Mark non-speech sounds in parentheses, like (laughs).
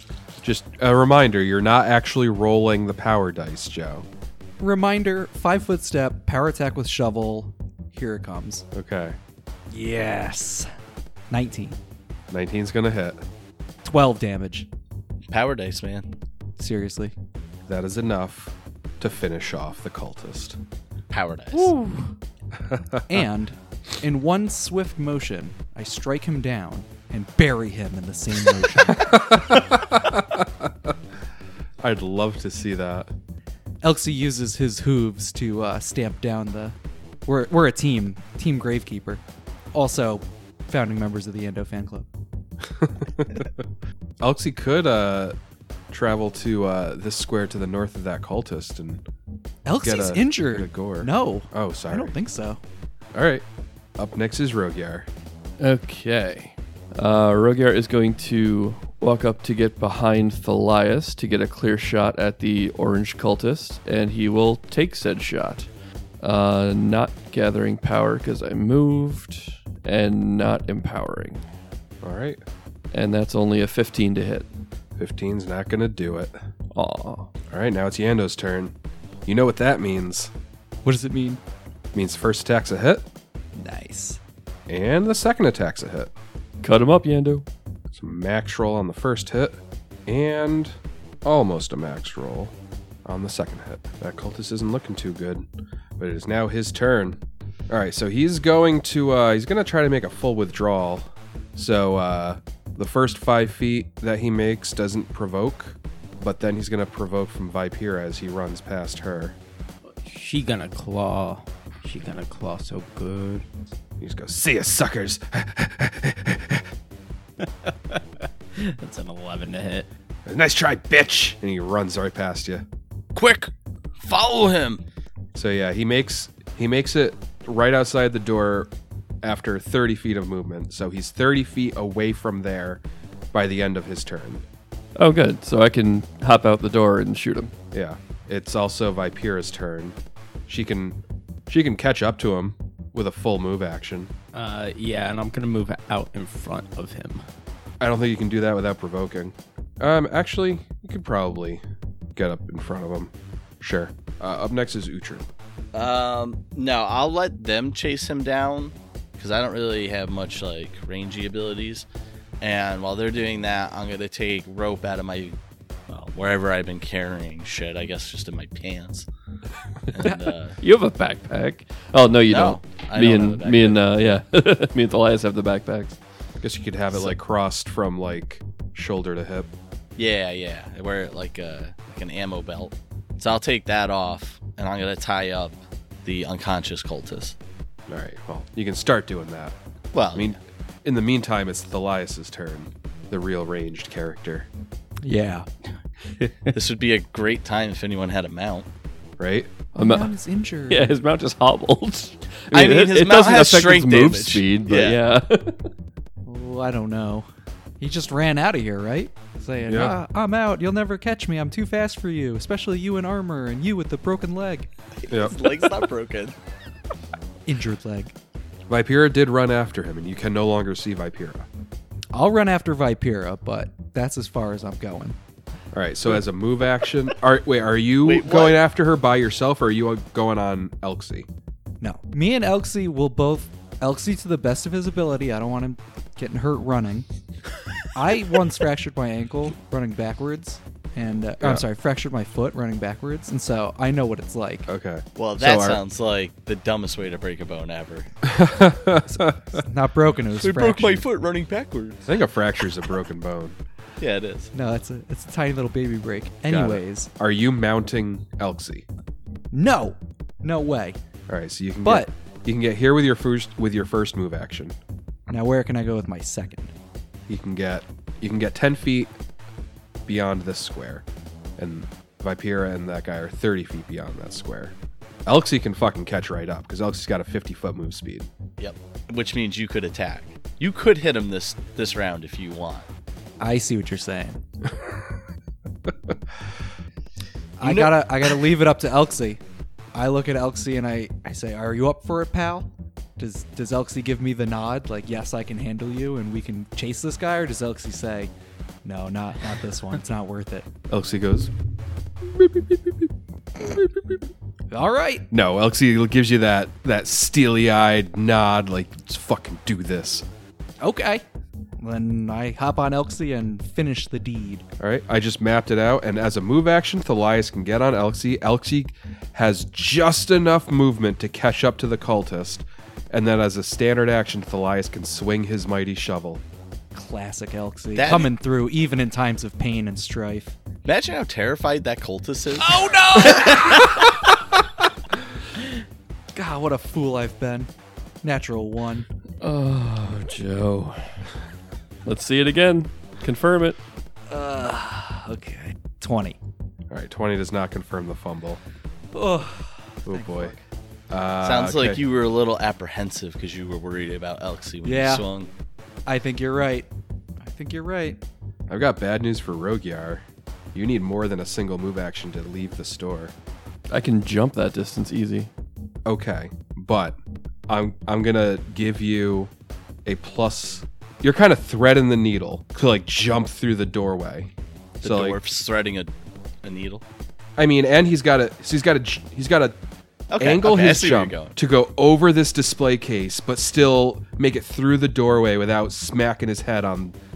Just a reminder, you're not actually rolling the power dice, Joe. Reminder five foot step, power attack with shovel. Here it comes. Okay. Yes. 19. 19's going to hit. 12 damage. Power dice, man. Seriously. That is enough to finish off the cultist. Power dice. and in one swift motion, I strike him down and bury him in the same motion. I'd love to see that. Elxie uses his hooves to uh, stamp down the. We're, we're a team, Team Gravekeeper. Also, founding members of the Endo Fan Club. Elxie could uh, travel to uh, this square to the north of that cultist and. Elxie's a- injured. get a gore. No. Oh, sorry. I don't think so. All right. Up next is Rogyar. Okay. Uh, Rogar is going to walk up to get behind Thalias to get a clear shot at the orange cultist, and he will take said shot. Uh, not gathering power because I moved, and not empowering. All right. And that's only a 15 to hit. 15's not going to do it. Aw. All right, now it's Yando's turn. You know what that means. What does it mean? means first attack's a hit, Nice. and the second attack's a hit. Cut him up, Yando. It's a max roll on the first hit, and almost a max roll on the second hit. That cultist isn't looking too good, but it is now his turn. All right, so he's going to uh, he's going to try to make a full withdrawal. So uh, the first five feet that he makes doesn't provoke, but then he's going to provoke from Vipera as he runs past her. She gonna claw. She gonna claw so good. He just goes, "See ya, suckers!" (laughs) That's an 11 to hit. nice try, bitch! And he runs right past you. Quick, follow him. So yeah, he makes he makes it right outside the door after 30 feet of movement. So he's 30 feet away from there by the end of his turn. Oh, good. So I can hop out the door and shoot him. Yeah. It's also Vipera's turn. She can she can catch up to him with a full move action. Uh, yeah, and I'm gonna move out in front of him. I don't think you can do that without provoking. Um actually, you could probably get up in front of him. Sure. Uh, up next is Utrin. Um, no, I'll let them chase him down because I don't really have much like rangy abilities. And while they're doing that, I'm gonna take rope out of my well, wherever I've been carrying shit. I guess just in my pants. And, (laughs) uh, You have a backpack. Oh, no, you No, don't. I me don't and have a me and uh, yeah, (laughs) me and Thalias have the backpacks. Guess you could have it like crossed from like shoulder to hip. yeah, yeah, I wear it like a like an ammo belt. So I'll take that off, and I'm gonna tie up the unconscious cultist. All right. Well, you can start doing that. Well, I mean, in the meantime, it's Thalias's turn, the real ranged character, Yeah. this would be a great time if anyone had a mount. right? I'm, Man is injured. (laughs) Yeah, his mount just hobbled. (laughs) I mean, his mount has strength move damage. speed, but yeah. (laughs) Oh, I don't know. He just ran out of here, right? Saying, Yeah. "Ah, I'm out. You'll never catch me. I'm too fast for you, especially you in armor and you with the broken leg. Yep. Leg's not broken. Injured leg. Vipera did run after him, and you can no longer see Vipera. I'll run after Vipera, but that's as far as I'm going. All right. So as a move action, are wait, are you Wait, what? going after her by yourself, or are you going on Elxie? No. Me and Elxie will both. Elxie, to the best of his ability, I don't want him getting hurt running. I once fractured my ankle running backwards, and uh, I'm sorry, fractured my foot running backwards, and so I know what it's like. Okay. (laughs) Well, that So are- sounds like the dumbest way to break a bone ever. Not broken, it was fractured. (laughs) foot running backwards. I think a fracture's a broken bone. Yeah, it is. No, it's a it's a tiny little baby break. it. Anyways, Are you mounting Elxie? no, no way. All right. So you can. But- get, you can get here with your first with your first move action. Now where can I go with my second? You can get you can get ten feet beyond this square, and Vipera and that guy are thirty feet beyond that square. Elxie can fucking catch right up because Elxie's got a fifty foot move speed. Yep. Which means you could attack. You could hit him this this round if you want. I see what you're saying. I gotta I gotta leave it up to Elxie. I look at Elxie and I I say, "Are you up for it, pal?" Does does Elxie give me the nod, like yes, I can handle you, and we can chase this guy, or does Elxie say, no, not not this one, it's not worth it? Elxie goes. All right, No, Elxie gives you that that steely-eyed nod, like let's fucking do this. okay. Then I hop on Elxie and finish the deed. All right, I just mapped it out, and as a move action, Thalias can get on Elxie. Elxie has just enough movement to catch up to the cultist, and then as a standard action, Thalias can swing his mighty shovel. Classic Elxie, That- coming through even in times of pain and strife. Imagine how terrified that cultist is. Oh no! Oh, (laughs) God, what a fool I've been. Natural one. Oh, Joe. Let's see it again. Confirm it. Okay, twenty. All right, twenty does not confirm the fumble. Ugh. Oh boy. Sounds like okay. you were a little apprehensive because you were worried about Elxie when Yeah. you swung. I think you're right. I think you're right. I've got bad news for Rogiar. You need more than a single move action to leave the store. I can jump that distance easy. Okay, but I'm I'm gonna give you a plus. You're kind of threading the needle to like jump through the doorway. The so like, dwarf's threading a, a needle. I mean, and he's got to so he's got to j- he's got to Okay, angle okay, I his see where you're jump going. to go over this display case, but still make it through the doorway without smacking his head on